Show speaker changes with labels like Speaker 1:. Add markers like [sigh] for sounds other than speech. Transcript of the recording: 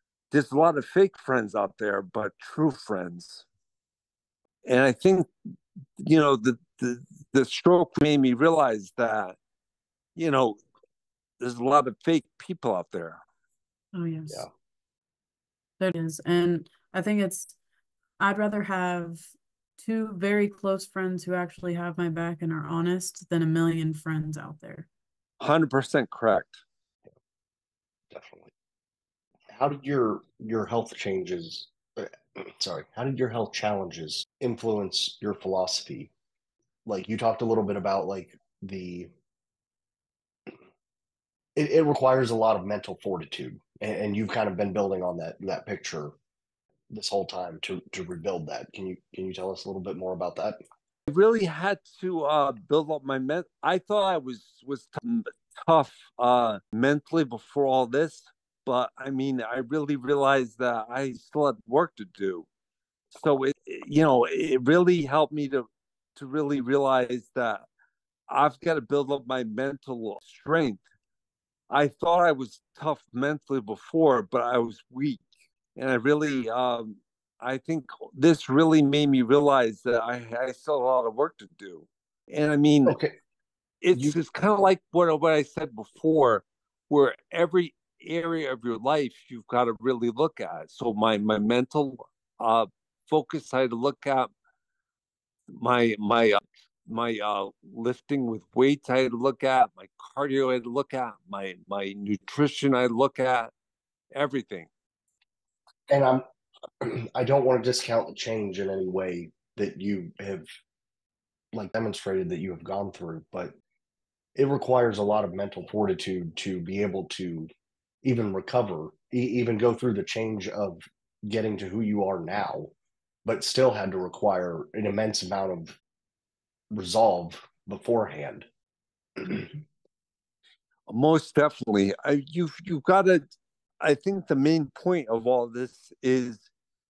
Speaker 1: There's a lot of fake friends out there, but true friends. And I think, you know, the, the, the stroke made me realize that, you know, there's a lot of fake people out there.
Speaker 2: Oh, yes. Yeah. there is And I think it's I'd rather have two very close friends who actually have my back and are honest than a million friends out there.
Speaker 1: 100% correct.
Speaker 3: Definitely. How did your your health changes uh, [clears throat] sorry, how did your health challenges influence your philosophy? Like you talked a little bit about like the it, it requires a lot of mental fortitude and, and you've kind of been building on that that picture this whole time to to rebuild that. Can you can you tell us a little bit more about that?
Speaker 1: Really had to uh, build up my men. I thought I was was t- tough uh, mentally before all this, but I mean, I really realized that I still had work to do. So it, you know, it really helped me to to really realize that I've got to build up my mental strength. I thought I was tough mentally before, but I was weak and I really, um, I think this really made me realize that I, I still have a lot of work to do. And I mean,
Speaker 3: okay,
Speaker 1: it's you, just kind of like what what I said before, where every area of your life you've got to really look at. So my my mental uh, focus, I had to look at my my uh, my uh, lifting with weights I had to look at, my cardio I had to look at, my my nutrition I look at, everything.
Speaker 3: And I'm [clears throat] I don't want to discount the change in any way that you have like demonstrated that you have gone through, but it requires a lot of mental fortitude to be able to even recover, e- even go through the change of getting to who you are now, but still had to require an immense amount of resolve beforehand. [clears throat]
Speaker 1: Most definitely. I, you've you've got to. I think the main point of all this is